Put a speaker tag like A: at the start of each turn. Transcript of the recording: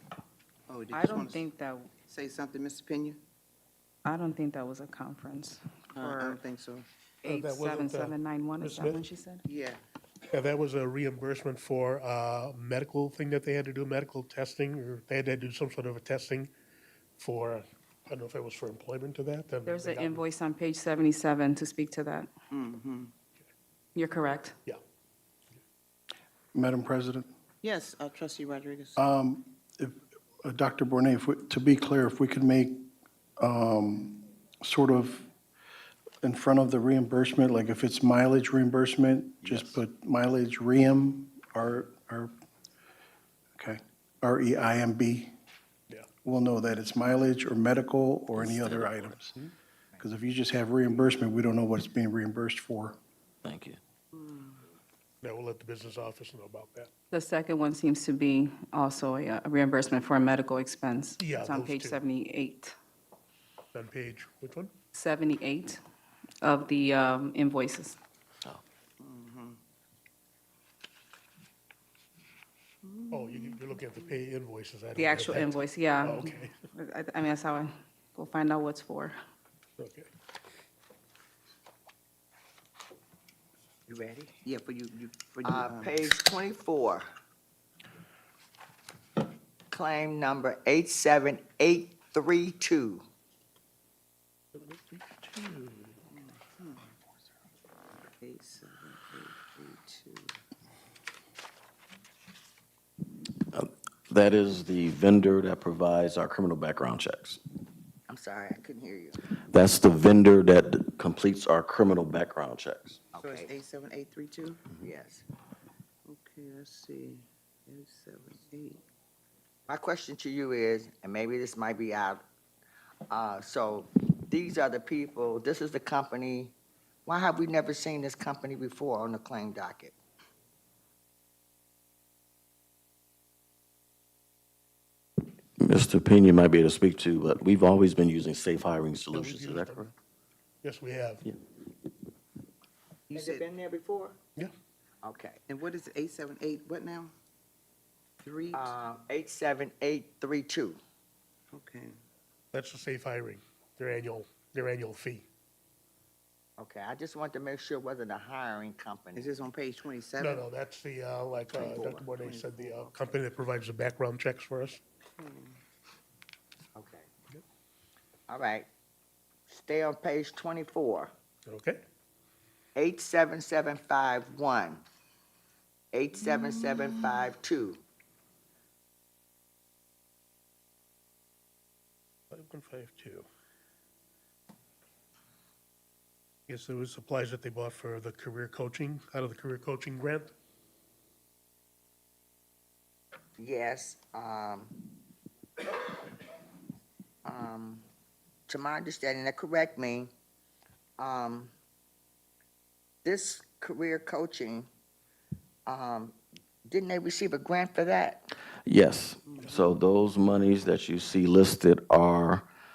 A: Oh, did
B: I
A: you
B: don't
A: want to
B: think that,
A: say something, Mr. Pena?
B: I don't think that was a conference
A: I
B: for
A: don't think so.
B: eight
C: that
B: seven
C: wasn't, uh,
B: seven nine one,
C: Ms.
B: is that
C: Smith?
B: what she said?
A: Yeah,
C: Yeah, that was a reimbursement for uh, medical thing that they had to do, medical testing, or they had to do some sort of a testing for, I don't know if it was for employment to that. then
B: There's
C: they
B: an
C: got-
B: invoice on page seventy-seven to speak to that.
A: Mm-hmm.
B: You're correct.
C: Yeah.
D: Madam President,
A: yes, uh, trustee Rodriguez.
D: if, uh, Dr. Bornay, if, we- to be clear, if we could make um, sort of in front of the reimbursement, like if it's mileage reimbursement, just put mileage reim, R, R, okay, E R-E-I-M-B.
C: Yeah.
D: We'll know that it's mileage or medical or any other items. Because if you just have reimbursement, we don't know what it's being reimbursed for.
E: Thank you.
C: Yeah, we'll let the business office know about that.
B: The second one seems to be also a uh, reimbursement for a medical expense.
C: Yeah,
B: It's on
C: those
B: page
C: two.
B: seventy-eight,
C: On page, which one?
B: seventy-eight of the um, invoices.
C: Oh, you- you're looking at the pay invoices. I don't
B: The
C: have
B: actual
C: that.
B: invoice, yeah.
C: Oh, Okay,
B: I, I mean, that's how I, we'll find out what's for.
C: okay.
F: You ready?
A: Yeah, for you, you, for you.
F: Uh,
A: um,
F: page twenty-four. Claim number eight-seven-eight-three-two.
A: Eight, seven, eight, eight, two.
E: That is the vendor that provides our criminal background checks.
F: I'm sorry, I couldn't hear you.
E: That's the vendor that completes our criminal background checks.
A: So it's
F: Okay,
A: eight, seven, eight, three, two?
F: yes.
A: Okay, let's see, eight, seven, eight.
F: My question to you is, and maybe this might be out, uh, so these are the people, this is the company, why have we never seen this company before on the claim docket?
E: Mr. Pena might be able to speak to, but we've always been using safe hiring solutions, is
C: used
E: that
C: them.
E: correct?
C: Yes, we have.
A: You
F: Has it
A: said,
F: been there before?
C: Yeah.
F: Okay.
A: and what is eight, seven, eight, what now? Three,
F: Uh, eight-seven-eight-three-two.
A: okay.
C: That's the safe hiring, their annual, their annual fee.
F: Okay, I just want to make sure whether the hiring company.
A: Is this on page
C: No,
A: twenty-seven?
C: no, that's the, uh, like, uh,
F: Twenty-four.
C: Dr. Bonet said, the uh, company that provides the background checks for us.
F: Okay. All right. Stay on page twenty-four,
C: Okay?
F: eight-seven-seven-five-one, eight-seven-seven-five-two.
C: Five one five two. Yes, there was supplies that they bought for the career coaching, out of the career coaching grant.
F: Yes, um, um, to my understanding, now correct me, um, this career coaching, um, didn't they receive a grant for that?
E: Yes. So those monies that you see listed are